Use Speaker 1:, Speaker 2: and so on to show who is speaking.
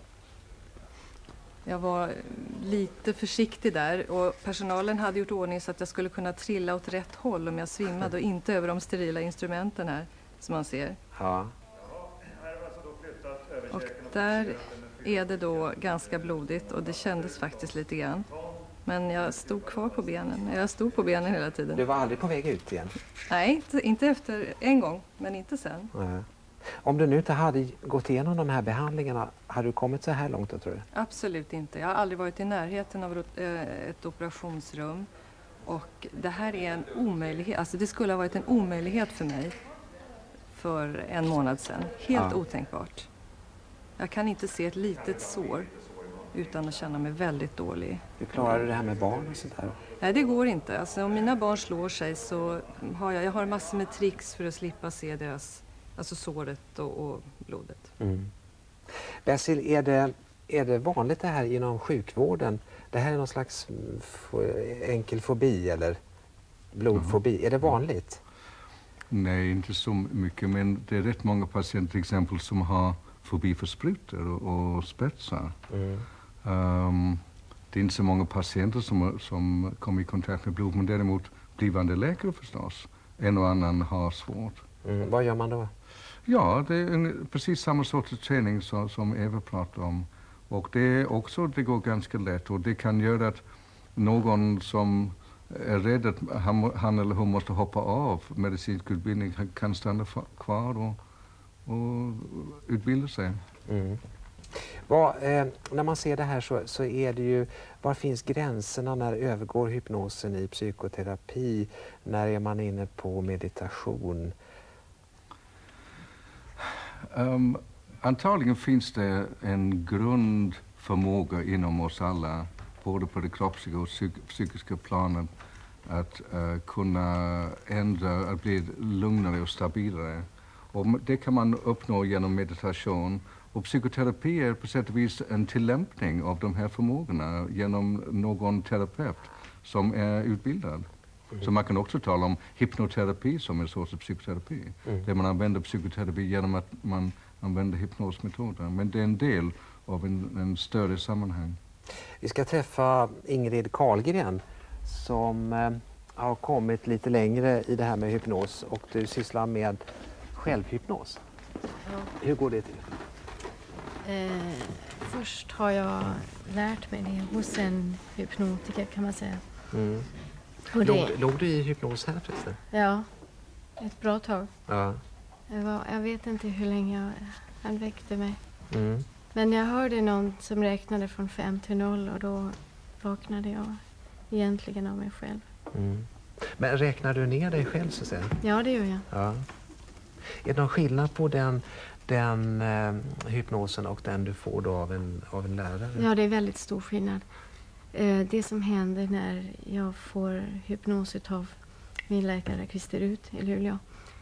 Speaker 1: Jag var eh, lite försiktig där och personalen hade gjort ordning så att jag skulle kunna trilla åt rätt håll om jag svimmade och inte över de sterila instrumenten här som man ser.
Speaker 2: Ja.
Speaker 1: Där är det då ganska blodigt och det kändes faktiskt lite grann. Men jag stod kvar på benen. Jag stod på benen hela tiden.
Speaker 2: Du var aldrig på väg ut igen?
Speaker 1: Nej, inte, efter en gång, men inte sen.
Speaker 2: Nej. Om du nu inte hade gått igenom de här behandlingarna, hade du kommit så här långt då, tror du?
Speaker 1: Absolut inte. Jag har aldrig varit i närheten av eh, ett operationsrum. Och det här är en omöjlighet. Alltså det skulle ha varit en omöjlighet för mig för en månad sedan. Helt
Speaker 2: Ja.
Speaker 1: otänkbart. Jag kan inte se ett litet sår. utan att känna mig väldigt dålig.
Speaker 2: Hur klarar du det här med barn och sånt där?
Speaker 1: Nej, det går inte. Alltså, om mina barn slår sig så har jag, jag har massor med tricks för att slippa se deras, alltså såret och, och blodet.
Speaker 2: Mm. Basil, är det, är det vanligt det här inom sjukvården? Det här är någon slags mm, enkel fobi eller blodfobi. Är det vanligt?
Speaker 3: Nej, inte så mycket, men det är rätt många patienter till exempel som har fobi för sprutor och, och spetsar.
Speaker 2: Mm.
Speaker 3: Ehm, det är inte så många patienter som, som kommer i kontakt med blod, men däremot blivande läkare förstås. En och annan har svårt.
Speaker 2: Mm. Vad gör man då?
Speaker 3: Ja, det är en, precis samma sorts träning som, som Eva pratade om. Och det är också, det går ganska lätt och det kan göra att någon som är rädd att han, han eller hon måste hoppa av medicinsk utbildning kan- stanna kvar och, och utbilda sig.
Speaker 2: Mm. Vad, eh, när man ser det här så, så är det ju, var finns gränserna? När övergår hypnosen i psykoterapi? När är man inne på meditation?
Speaker 3: Ehm, antagligen finns det en grundförmåga inom oss alla, både på det kroppsliga och psyk- psykiska planet, att eh, kunna ändra, att bli lugnare och stabilare. Och det kan man uppnå genom meditation. Och psykoterapi är på sätt och vis en tillämpning av de här förmågorna genom någon terapeut som är utbildad. Så man kan också tala om hypnoterapi som en sorts psykoterapi.
Speaker 2: Mm.
Speaker 3: Där man använder psykoterapi genom att man använder hypnosmetoder. Men det är en del av en, en större sammanhang.
Speaker 2: Vi ska träffa Ingrid Karlgren som eh, har kommit lite längre i det här med hypnos och du sysslar med självhypnos.
Speaker 4: Ja.
Speaker 2: Hur går det till?
Speaker 4: Eh, först har jag lärt mig det hos en hypnotiker kan man säga.
Speaker 2: Mm.
Speaker 4: Och
Speaker 2: Låg,
Speaker 4: det,
Speaker 2: låg du i hypnos här förresten?
Speaker 4: ja, ett bra tag.
Speaker 2: Ja.
Speaker 4: Jag, var, jag vet inte hur länge jag, han väckte mig.
Speaker 2: Mm.
Speaker 4: Men jag hörde någon som räknade från fem till noll och då vaknade jag egentligen av mig själv.
Speaker 2: Mm. Men räknar du ner dig själv så att säga?
Speaker 4: Ja, det gör jag.
Speaker 2: Ja. Är det någon skillnad på den, den eh, hypnosen och den du får då av en, av en lärare?
Speaker 4: Ja, det är väldigt stor skillnad. Eh, det som händer när jag får hypnos av min läkare Christer Ut i Luleå,